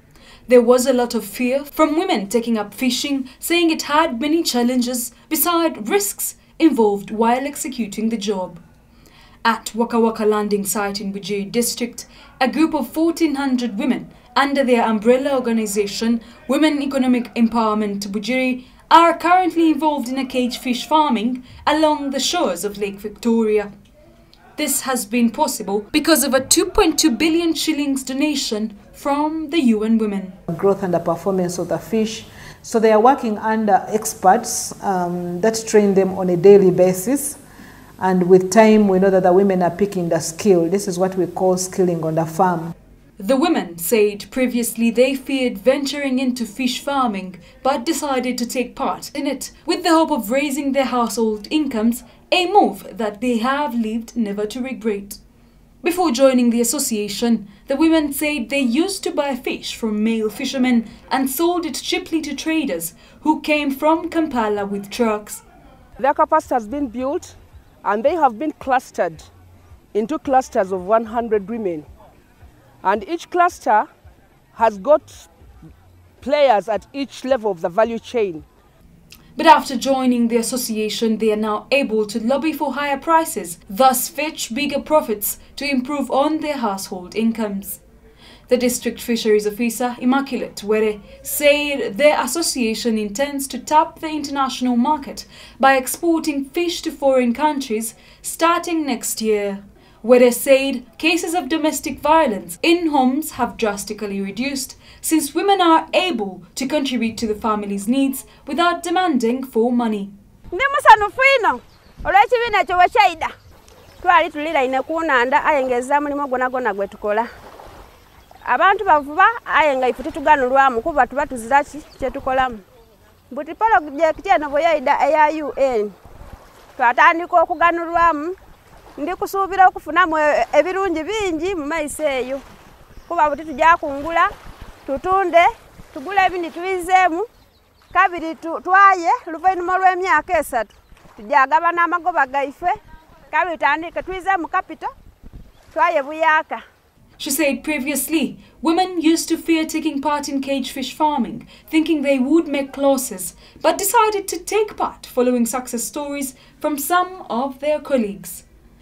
There was a lot of fear from women taking up fishing, saying it had many challenges beside risks involved while executing the job. At Waka Waka landing site in Bujiri district, a group of 1400 women under their umbrella organization Women Economic Empowerment Bujiri are currently involved in a cage fish farming along the shores of Lake Victoria. This has been possible because of a 2.2 billion shillings donation from the UN Women. Growth and the performance of the fish. So they are working under experts um, that train them on a daily basis. And with time, we know that the women are picking the skill. This is what we call skilling on the farm. The women said previously they feared venturing into fish farming but decided to take part in it with the hope of raising their household incomes, a move that they have lived never to regret. Before joining the association, the women said they used to buy fish from male fishermen and sold it cheaply to traders who came from Kampala with trucks. Their capacity has been built and they have been clustered into clusters of 100 women. And each cluster has got players at each level of the value chain. But after joining the association, they are now able to lobby for higher prices, thus fetch bigger profits to improve on their household incomes. The district fisheries officer, Immaculate Were, said their association intends to tap the international market by exporting fish to foreign countries starting next year where they said cases of domestic violence in homes have drastically reduced since women are able to contribute to the family's needs without demanding for money. ndi musanufu ino olw'ekibiina kyo bwe twali tuliraine ku nnanda aye ng'ezza mulimu gwonagwona gwe tukola. Abantu bavuba aye nga ife tituganulwamu kuba tuba tuzira ki kyetukolamu mbuti polojekiti eno bwe yaida eya un twatandika okuganulwamu ndi kusuubira okufunamu ebirungi bingi mu maiso eyo. Kuba buti tujja kungula tutunde ebindi kabiri twaye luvainuma lw'emyaka esatu tujagaba n'amagoba gaife kabiri tandike kapita twaye buyaka. She said previously, women used to fear taking part in cage fish farming, thinking they would make losses, but decided to take part following success stories from some of their colleagues.